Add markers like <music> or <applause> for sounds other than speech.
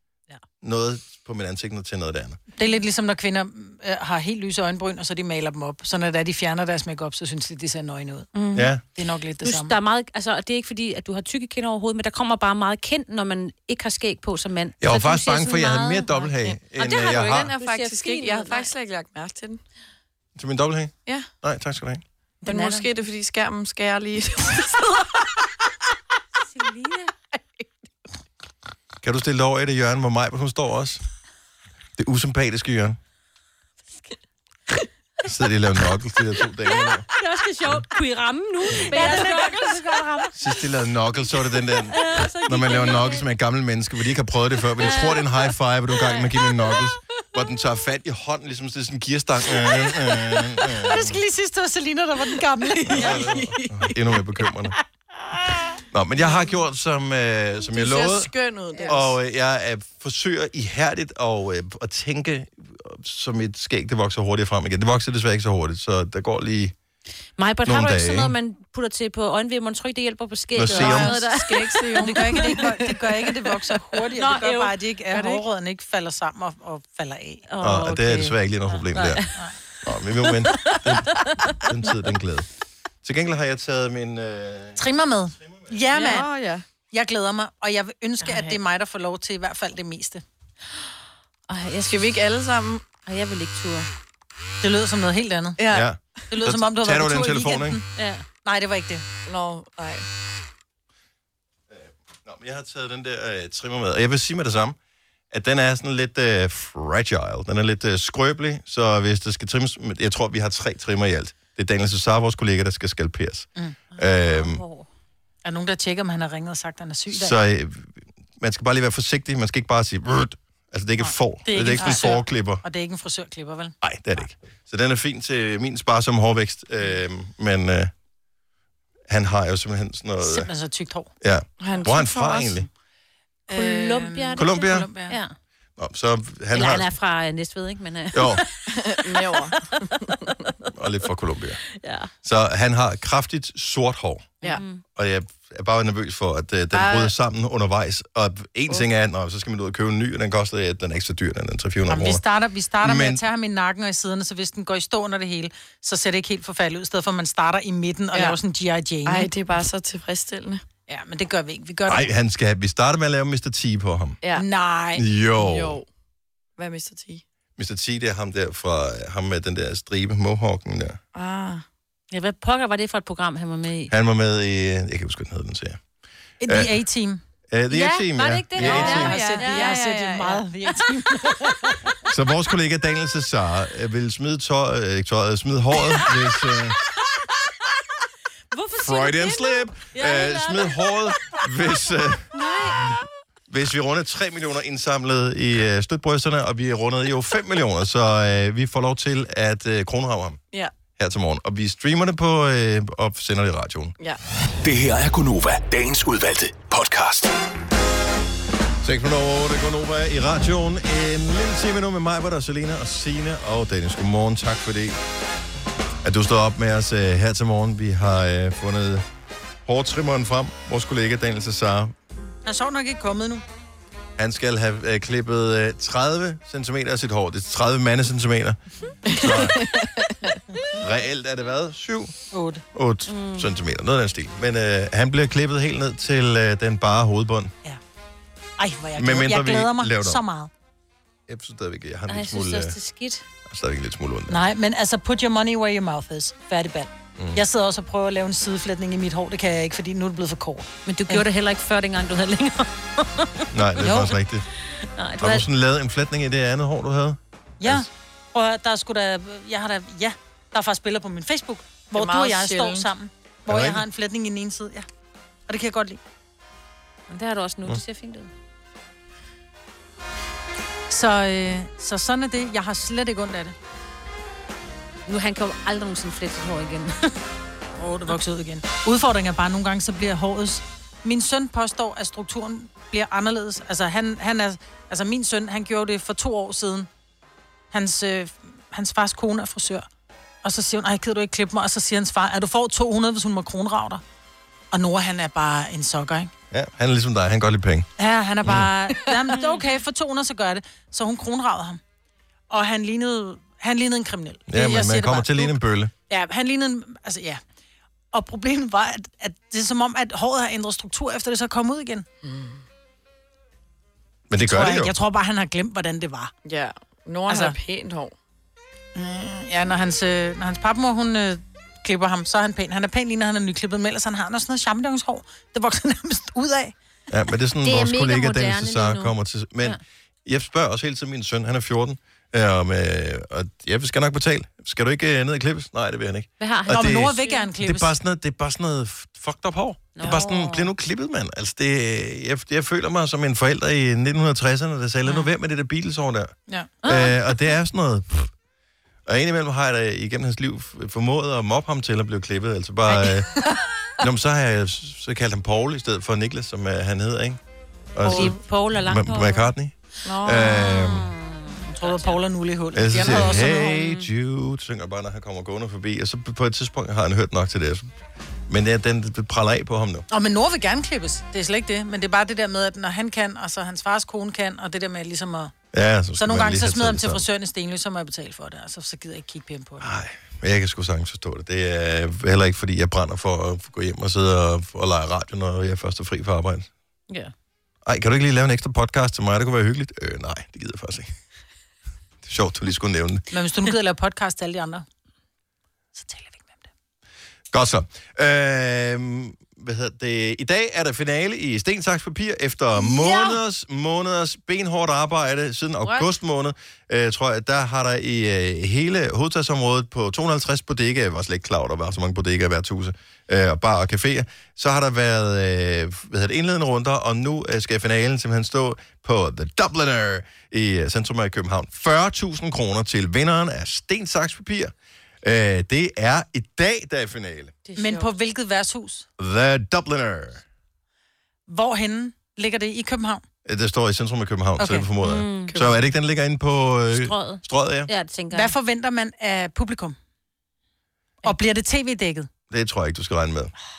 noget på mit ansigt til noget andet. Mhm. Det er lidt ligesom, når kvinder øh, har helt lyse øjenbryn, og så de maler dem op. Så når det er, de fjerner deres makeup, så synes de, de ser nøgne ud. Mm. Ja. Det er nok lidt det Nu, samme. der er meget, altså, og det er ikke fordi, at du har tykke kinder overhovedet, men der kommer bare meget kendt, når man ikke har skæg på som mand. Jeg var Så du faktisk ser bange sådan for, at jeg havde meget- mere dobbelthage, Og end det øh, har jeg du ikke. har. Den er Du ser faktisk fin ikke, jeg har ud, faktisk slet ikke lagt mærke til den. Til min dobbelthage? Ja. Nej, tak skal du have. Men er måske er det, fordi skærmen skærer <laughs> lige. Selina. Kan du stille dig over i det hjørne, hvor mig, hun står også? Det usympatiske <laughs> hjørne. Så sidder de og laver knuckles, de der to dage. Det er også lidt sjovt. Kunne I ramme <laughs> nu? Men Ja, jeg den er skal- godt, den er godt ramt. Sidst de lavede knuckles, så var det den der, Ja, så gik når man den laver ned. knuckles med et gammelt menneske, hvor de ikke har prøvet det før, men de tror, det er en high five, og du er i gang med at give dem en knuckles, hvor den tager fat i hånden, ligesom sådan en gearstang. Øh, øh, øh. Og det skal lige sidst, det var Selina, der var den gamle. Endnu mere bekymrende. Nå, men jeg har gjort, som, øh, som jeg Du lovede. ser skøn ud, Dennis. Og øh, jeg øh, forsøger ihærdigt at, øh, at tænke øh, som et skæg, det vokser hurtigt frem igen. Det vokser desværre ikke så hurtigt, så der går lige... Mig, but har Nogle du ikke dage, sådan noget, ikke? man putter til på øjenvimmeren? Tror ikke, det hjælper på skægget? Noget serum. der. Men det gør ikke, det, gør, det gør ikke, at det vokser hurtigt. Nå, det gør jo. bare, at, det ikke, Gør at det ikke? hårrødderne ikke falder sammen og, og falder af. Oh, okay. Og det er desværre ikke lige noget problem der. Nå, men vi må vente. Den, den tid, den glæde. Til gengæld har jeg taget min... Øh, Trimmer med. Ja, mand. Nå, ja. Jeg glæder mig, og jeg vil ønske, at det er mig, der får lov til i hvert fald det meste. Ej, jeg Skal vi ikke alle sammen? Ej, jeg vil ikke ture. Det lød som noget helt andet. Ja. Ja. Det lød Så som om, du har tager været du på den tur i telefon, weekenden. Ja. Nej, det var ikke det. Nå, nej. Nå, men jeg har taget den der øh, trimmer med, og jeg vil sige med det samme, at den er sådan lidt øh, fragile. Den er lidt øh, skrøbelig, så hvis det skal trimmes... men Jeg tror, vi har tre trimmer i alt. Det er Daniel Cesar, vores kollega, der skal skalperes. Mm. Øhm, Er der nogen, der tjekker, om han har ringet og sagt, at han er syg? i dag? så øh, man skal bare lige være forsigtig. Man skal ikke bare sige... "Vrrt." Altså, det er ikke et får. Det er ikke sådan en frisør. forklipper. Og det er ikke en frisørklipper, vel? Nej, det er det ikke. Så den er fin til min sparsomme hårvækst. Øh, men øh, han har jo simpelthen sådan noget... Simpelthen så tykt hår. Ja. Han Øh. Hvor er han tyk hår fra også. egentlig? Columbia. er det Columbia? det? Øh, Ja. Nå, så han Eller har... han er fra øh, Næstved, ikke? Men, øh. Jo. Næver. og lidt fra Colombia. Ja. Så han har kraftigt sort hår, Ja. og jeg er bare nervøs for, at uh, den Ej. bryder sammen undervejs. Og en ting er, at så skal man ud og købe en ny, og den koster, øh, den er ikke så dyr, den er 300 Jamen, vi kroner. starter, vi starter med Men- at tage ham i nakken og i siderne, så hvis den går i stå under det hele, så ser det ikke helt forfærdeligt ud, i stedet for at man starter i midten og Ja. ja. laver sådan en G.I. Jane. Ej, det er bare så tilfredsstillende. Ja, men det gør vi ikke. Vi gør Nej, det. han skal have, vi starter med at lave Mr. T på ham. Ja. Nej. Jo. jo. Hvad er Mr. T? Mr. T, det er ham der fra, ham med den der stribe, mohawken der. Ah. Ja, hvad pokker var det for et program, han var med i? Han var med i, jeg kan ikke huske, hvad den hed, den ser. The Øh, A-Team. Uh, the Ja, A-Team, var det ja. ikke det? The Ja, A-Team. ja, ja. Jeg har set det meget. The A-Team. Så vores kollega Daniel Cesar øh, vil smide, tøj, øh, ikke tøjet, smide <laughs> håret, hvis... Øh, Hvorfor siger du Freudian det nu? slip! Ja, Øh, smid håret, hvis... Øh, hvis vi runder 3 millioner indsamlet i øh, støtbrysterne, og vi rundede jo 5 millioner, så øh, vi får lov til at øh, kronrave ham Ja. her til morgen. Og vi streamer det på, øh, og sender det i radioen. Ja. Det her er Gunova, dagens udvalgte podcast. 6 minutter 8, Gonova i radioen. En lille time nu med mig, hvor der er Selina og Sine og Dennis. Godmorgen, tak fordi at du står op med os øh, her til morgen. Vi har øh, fundet hårtrimmeren frem. Vores kollega Daniel Cesar Han er sjovt nok ikke kommet nu. Han skal have øh, klippet øh, 30 cm af sit hår. Det er 30 mandecentimeter. Så <laughs> reelt er det hvad? 7? 8. 8 mm. cm. Noget af den stil. Men øh, han bliver klippet helt ned til øh, den bare hovedbund. Ej, hvor jeg Medmindre glæder, jeg vi glæder mig laver det om. så meget. Jeg synes stadigvæk, jeg har en Ej, lille jeg synes smule, øh, også, jeg det er skidt. har stadigvæk en lille smule ondt. Nej, men altså, put your money where your mouth is. Færdig band. Mm. Jeg sidder også og prøver at lave en sideflætning i mit hår. Det kan jeg ikke, fordi nu er det blevet for kort. Men du gjorde det heller ikke før, dengang du havde <laughs> længere. Nej, det er Jo. faktisk rigtigt. Nej, du Har havde... du sådan lavet en flætning i det andet hår, du havde? Altså. Ja, prøv at, høre, der er sgu da, jeg har da, ja, der er faktisk billeder på min Facebook, hvor du meget og jeg sjældent. står sammen. Er Hvor det jeg har rigtigt? en flætning i den ene side, ja. Og det kan jeg godt lide. Men det har du også nu, Nå. det ser fint ud. Så, øh, så sådan er det. Jeg har slet ikke ondt af det. Nu, han kan jo aldrig nogensinde flette sit hår igen. <laughs> Åh, oh, det vokser ud igen. Udfordringen er bare, at nogle gange så bliver hårets... Min søn påstår, at strukturen bliver anderledes. Altså, han, han er, altså min søn, han gjorde det for to år siden. Hans, øh, hans fars kone er frisør. Og så siger hun, ej, gider du ikke klippe mig? Og så siger hans far, at du får 200, hvis hun må kronrave dig. Og Nora, han er bare en sokker, ikke? Ja, han er ligesom dig. Han kan godt lide penge. Ja, han er bare... Mm. <laughs> Jamen, det er okay, for 200, så gør jeg det. Så hun kronravede ham. Og han lignede, han lignede en kriminel. Ja, Jeg men siger man det kommer bare. til at ligne en bølle. Ja, han lignede en... Altså, ja. Og problemet var, at, at det er som om, at håret har ændret struktur, efter det så kom ud igen. Men det tror gør jeg, det jo. ikke. jeg tror bare, han har glemt, hvordan det var. Ja. Nora altså... Altså- har pænt hår. Ja, når hans, øh, når hans papmor, hun øh, klipper ham, så er han pæn. Han er pæn lige, når han er nyklippet, men ellers han har han også sådan noget chamdongshår. Det vokser <laughs> nærmest ud af. Ja, men det er sådan, Det det er er vores mega kollega moderne Daniel Cesar lige nu. kommer til. Men ja. jeg spørger også hele tiden min søn, han er 14, øh, om, øh, og ja, vi skal nok betale. Skal du ikke øh, ned og klippes? Nej, det vil han ikke. Hvad har han? Og Nå, men det- Nora vil gerne Det er klippes. bare sådan noget, det er bare sådan noget fucked up hår. Det er bare sådan, bliv nu klippet, mand. Altså, det, jeg, jeg føler mig som en forælder i 1960'erne, der sagde, lad nu være med det der Beatles hår der. Ja. Øh, og det er sådan noget... Pff. Og indimellem har jeg da igennem hans liv f- formået at mobbe ham til at blive klippet. Altså bare... Øh, nå, men så har jeg så kaldt ham Paul i stedet for Niklas, som øh, han hedder, ikke? Og Paul. så, Paul er langt Ma- hår. McCartnul. Nå. Øh, Jeg tror, at Paul er nul i hullet. jeg så De andre har siger, også sådan nogle- hey Jude, synger bare, når han kommer gående forbi. Og så på et tidspunkt har han hørt nok til det. altså. Men ja, den den praller af på ham nu. Og men Nora vil gerne klippes. Det er slet ikke det. Men det er bare det der med, at når han kan, og så hans fars kone kan, og det der med ligesom at... Ja, Så, skal man nogle gange lige så have smider taget ham det til sammen. frisøren i Stenløs, så må jeg betale for det, og så, så gider jeg ikke kigge pænt på det. Nej. Men jeg kan sgu sagtens forstå det. Det er heller ikke, fordi jeg brænder for at gå hjem og sidde og, og lege radio, når jeg er først er fri fra arbejde. Ja. Ej, kan du ikke lige lave en ekstra podcast til mig? Det kunne være hyggeligt. Øh, nej, det gider jeg faktisk ikke. Det Sjovt, du lige skulle nævne det. Men hvis du nu gider lave podcast til alle de andre. Godt så. Øhm, hvad hedder det? I dag er der finale i Stensaks Papir efter måneders, måneders benhårdt arbejde siden What? august måned. Øh, tror jeg, der har der i øh, hele hovedstadsområdet på 250 bodegaer, jeg var slet ikke klar over, der var så mange bodegaer i hvert huse, øh, og bar og caféer, så har der været øh, hvad hedder det, indledende runder, og nu øh, skal finalen simpelthen stå på The Dubliner i øh, centrum af København. 40.000 kroner til vinderen af Stensaks Papir. Øh, det er i dag, der er finale. Men på hvilket værtshus? The Dubliner. Hvorhenne ligger det? I København? Øh, Det står i centrum af København, okay. så Okay. det formoder jeg. Mm. Mm, så er det ikke, den ligger inde på... Øh, Strøget, ja. det tænker Hvad forventer man af publikum? Og bliver det tv-dækket? Det tror jeg ikke, du skal regne med. Det